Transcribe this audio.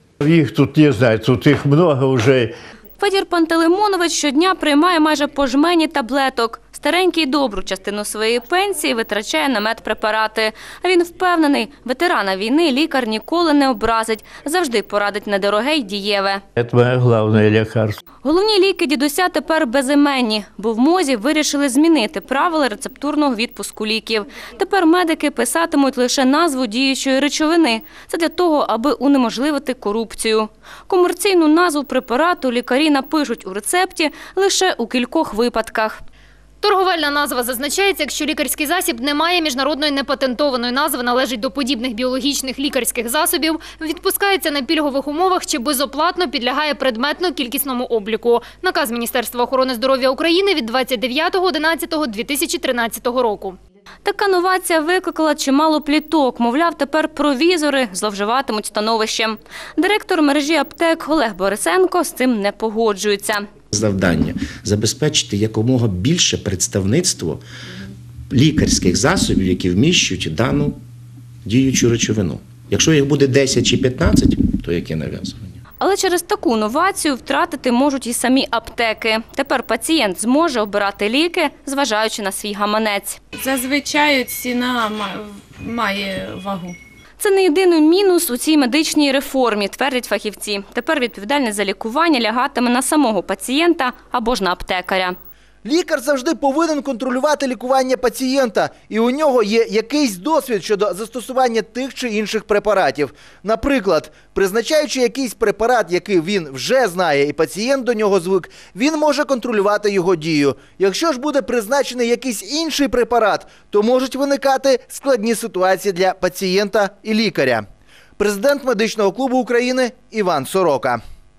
Их тут не знаю, тут их много уже. Федір Пантелеймонович щодня приймає майже по жмені таблеток. Старенький добру частину своєї пенсії витрачає на медпрепарати. А він впевнений, ветерана війни лікар ніколи не образить, завжди порадить недороге й дієве. Это мое главное лекарство. Головні ліки дідуся тепер безіменні, бо в мозі вирішили змінити правила рецептурного відпуску ліків. Тепер медики писатимуть лише назву діючої речовини. Це для того, аби унеможливити корупцію. Комерційну назву препарату лікарі напишуть у рецепті лише у кількох випадках. Торговельна назва зазначається, якщо лікарський засіб не має міжнародної непатентованої назви, належить до подібних біологічних лікарських засобів, відпускається на пільгових умовах чи безоплатно підлягає предметно-кількісному обліку. Наказ Міністерства охорони здоров'я України від 29.11.2013 року. Така новація викликала чимало пліток. Мовляв, тепер провізори зловживатимуть становищем. Директор мережі аптек Олег Борисенко з цим не погоджується. Завдання забезпечити якомога більше представництво лікарських засобів, які вміщують дану діючу речовину. Якщо їх буде 10 чи 15, то яке нав'язування? Але через таку новацію втратити можуть і самі аптеки. Тепер пацієнт зможе обирати ліки, зважаючи на свій гаманець. Зазвичай ціна має вагу. Це не єдиний мінус у цій медичній реформі, твердять фахівці. Тепер відповідальність за лікування лягатиме на самого пацієнта або ж на аптекаря. Лікар завжди повинен контролювати лікування пацієнта, і у нього є якийсь досвід щодо застосування тих чи інших препаратів. Наприклад, призначаючи якийсь препарат, який він вже знає, і пацієнт до нього звик, він може контролювати його дію. Якщо ж буде призначений якийсь інший препарат, то можуть виникати складні ситуації для пацієнта і лікаря. Президент медичного клубу України Іван Сорока.